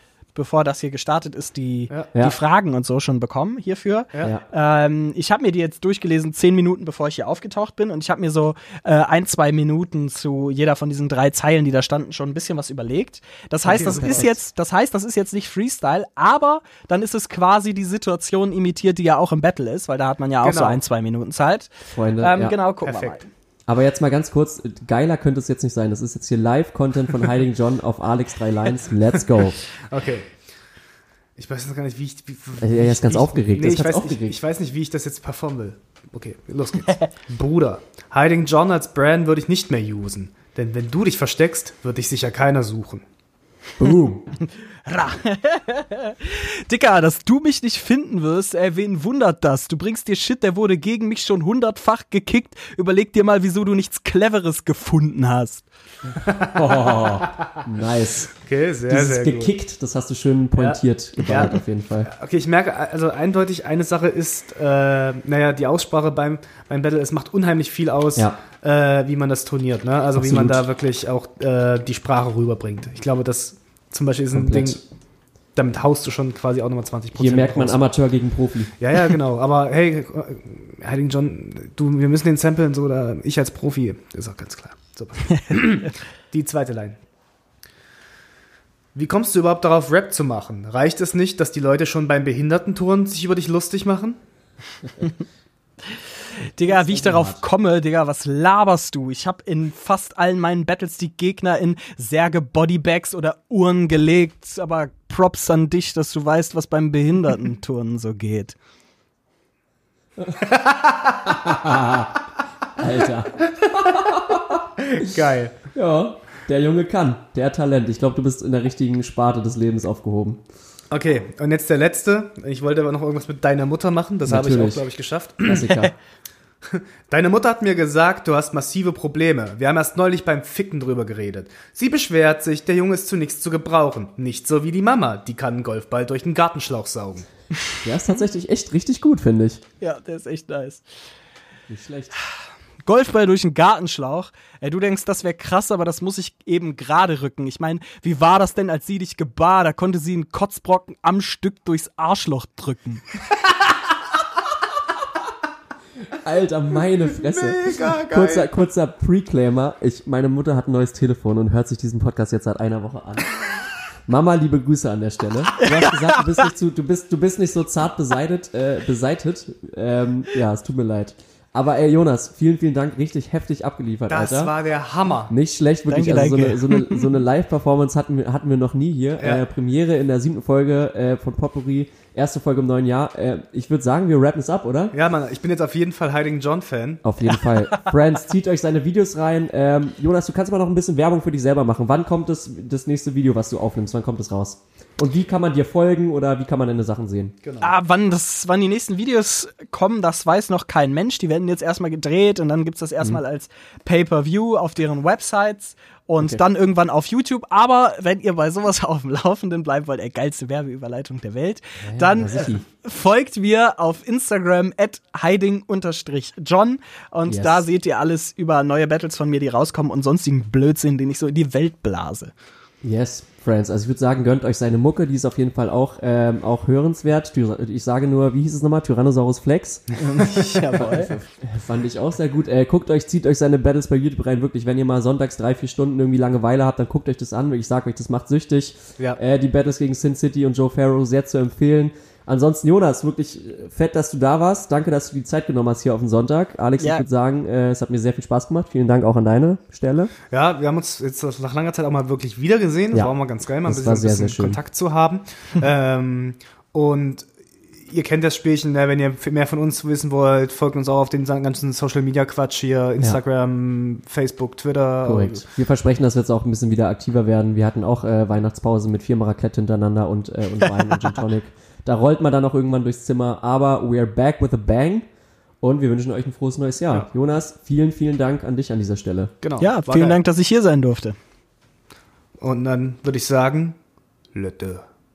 bevor das hier gestartet ist, die, Ja. die Ja. Fragen und so schon bekommen hierfür. Ja. Ähm, ich habe mir die jetzt durchgelesen, zehn Minuten bevor ich hier aufgetaucht bin. Und ich habe mir so äh, ein, zwei Minuten zu jeder von diesen drei Zeilen, die da standen, schon ein bisschen was überlegt. Das heißt, Okay, das ist jetzt, das heißt, das ist jetzt nicht Freestyle, aber dann ist es quasi die Situation imitiert, die ja auch im Battle ist, weil da hat man ja auch Genau. so ein, zwei Minuten Zeit. Freunde. Ähm, ja. Genau, gucken Perfekt. wir mal. Aber jetzt mal ganz kurz, geiler könnte es jetzt nicht sein. Das ist jetzt hier Live-Content von Hiding John auf Alex 3 Lines. Let's go. Okay. Ich weiß jetzt gar nicht, wie ich. Wie, Er- er ist wie ganz ich, aufgeregt, Nee, ist ich, ganz weiß, aufgeregt. Ich, ich weiß nicht, wie ich das jetzt performen will. Okay, los geht's. Bruder, Hiding John als Brand würde ich nicht mehr usen. Denn wenn du dich versteckst, wird dich sicher keiner suchen. Boom. Dicker, dass du mich nicht finden wirst, ey, wen wundert das? Du bringst dir Shit, der wurde gegen mich schon hundertfach gekickt. Überleg dir mal, wieso du nichts Cleveres gefunden hast. Oh, nice. Okay, sehr, Dieses sehr gut. gekickt, das hast du schön pointiert gebaut, Ja. auf jeden Fall. Okay, ich merke, also eindeutig eine Sache ist, äh, naja, die Aussprache beim, beim Battle, es macht unheimlich viel aus, Ja. äh, wie man das turniert, ne? Also wie man Absolut. da wirklich auch äh, die Sprache rüberbringt. Ich glaube, das zum Beispiel ist ein Komplett. Ding, damit haust du schon quasi auch nochmal 20% Hier merkt man raus. Amateur gegen Profi. Ja, ja, genau. Aber hey, Heiligen John, du, wir müssen den samplen, so, oder ich als Profi, ist auch ganz klar. Super. die zweite Line. Wie kommst du überhaupt darauf, Rap zu machen? Reicht es nicht, dass die Leute schon beim Behindertentouren sich über dich lustig machen? Digga, wie ich darauf komme, Digga, was laberst du? Ich habe in fast allen meinen Battles die Gegner in Särge, Bodybags oder Uhren gelegt, aber Props an dich, dass du weißt, was beim Behindertenturnen so geht. Alter. Geil. Ja, der Junge kann. Der hat Talent. Ich glaube, du bist in der richtigen Sparte des Lebens aufgehoben. Okay, und jetzt der letzte. Ich wollte aber noch irgendwas mit deiner Mutter machen. Das habe ich auch, glaube ich, geschafft. Klassiker. Deine Mutter hat mir gesagt, du hast massive Probleme. Wir haben erst neulich beim Ficken drüber geredet. Sie beschwert sich, der Junge ist zu nichts zu gebrauchen. Nicht so wie die Mama, die kann einen Golfball durch den Gartenschlauch saugen. Der ist tatsächlich echt richtig gut, finde ich. Ja, der ist echt nice. Nicht schlecht. Golfball durch einen Gartenschlauch. Ey, du denkst, das wäre krass, aber das muss ich eben gerade rücken. Ich meine, wie war das denn, als sie dich gebar? Da konnte sie einen Kotzbrocken am Stück durchs Arschloch drücken. Alter, meine Fresse. Kurzer, kurzer Preclaimer. Ich, meine Mutter hat ein neues Telefon und hört sich diesen Podcast jetzt seit einer Woche an. Mama, liebe Grüße an der Stelle. Du hast gesagt, du bist nicht, zu, du bist, du bist nicht so zart beseitet, äh, beseitet. Ähm, ja, es tut mir leid. Aber ey, Jonas, vielen, vielen Dank. Richtig heftig abgeliefert, Das Alter. war der Hammer. Nicht schlecht, wirklich. Danke, also danke. so eine, so eine, so eine Live-Performance hatten wir, hatten wir noch nie hier. Ja. Äh, Premiere in der siebten Folge äh, von Potpourri. Erste Folge im neuen Jahr. Äh, ich würde sagen, wir rappen es ab, oder? Ja, Mann, ich bin jetzt auf jeden Fall Heiligen John-Fan. Auf jeden Fall. Friends, zieht euch seine Videos rein. Ähm, Jonas, du kannst mal noch ein bisschen Werbung für dich selber machen. Wann kommt das, das nächste Video, was du aufnimmst? Wann kommt es raus? Und wie kann man dir folgen oder wie kann man deine Sachen sehen? Ah, wann, das, wann die nächsten Videos kommen, das weiß noch kein Mensch. Die werden jetzt erstmal gedreht und dann gibt's das erstmal als Pay-Per-View auf deren Websites und Okay. dann irgendwann auf YouTube. Aber wenn ihr bei sowas auf dem Laufenden bleibt, weil der geilste Werbeüberleitung der Welt, dann na sichi. äh, folgt mir auf Instagram at hiding-john und Yes. da seht ihr alles über neue Battles von mir, die rauskommen und sonstigen Blödsinn, den ich so in die Welt blase. Yes, Friends. Also ich würde sagen, gönnt euch seine Mucke, die ist auf jeden Fall auch, ähm, auch hörenswert. Ich sage nur, wie hieß es nochmal? Tyrannosaurus Flex. Jawohl. Fand ich auch sehr gut. Äh, guckt euch, zieht euch seine Battles bei YouTube rein. Wirklich, wenn ihr mal sonntags drei, vier Stunden irgendwie Langeweile habt, dann guckt euch das an. Ich sag euch, das macht süchtig. Ja. Äh, die Battles gegen Sin City und Joe Farrow sehr zu empfehlen. Ansonsten, Jonas, wirklich äh, fett, dass du da warst. Danke, dass du die Zeit genommen hast hier auf den Sonntag. Alex, Ja. ich würde sagen, äh, es hat mir sehr viel Spaß gemacht. Vielen Dank auch an deine Stelle. Ja, wir haben uns jetzt nach langer Zeit auch mal wirklich wieder gesehen. Das Ja. war auch mal ganz geil, mal ein bisschen, sehr, ein bisschen sehr schön. Kontakt zu haben. ähm, und ihr kennt das Spielchen, ne? wenn ihr mehr von uns wissen wollt, folgt uns auch auf den ganzen Social Media Quatsch hier, Instagram, Facebook, Twitter. Korrekt. Wir versprechen, dass wir jetzt auch ein bisschen wieder aktiver werden. Wir hatten auch äh, Weihnachtspause mit viermal Raclette hintereinander und, äh, und Wein und Gin Tonic. Da rollt man dann auch irgendwann durchs Zimmer. Aber we're back with a bang. Und wir wünschen euch ein frohes neues Jahr. Jonas, vielen, vielen Dank an dich an dieser Stelle. Genau. Ja, war vielen geil. Dank, dass ich hier sein durfte. Und dann würde ich sagen, let the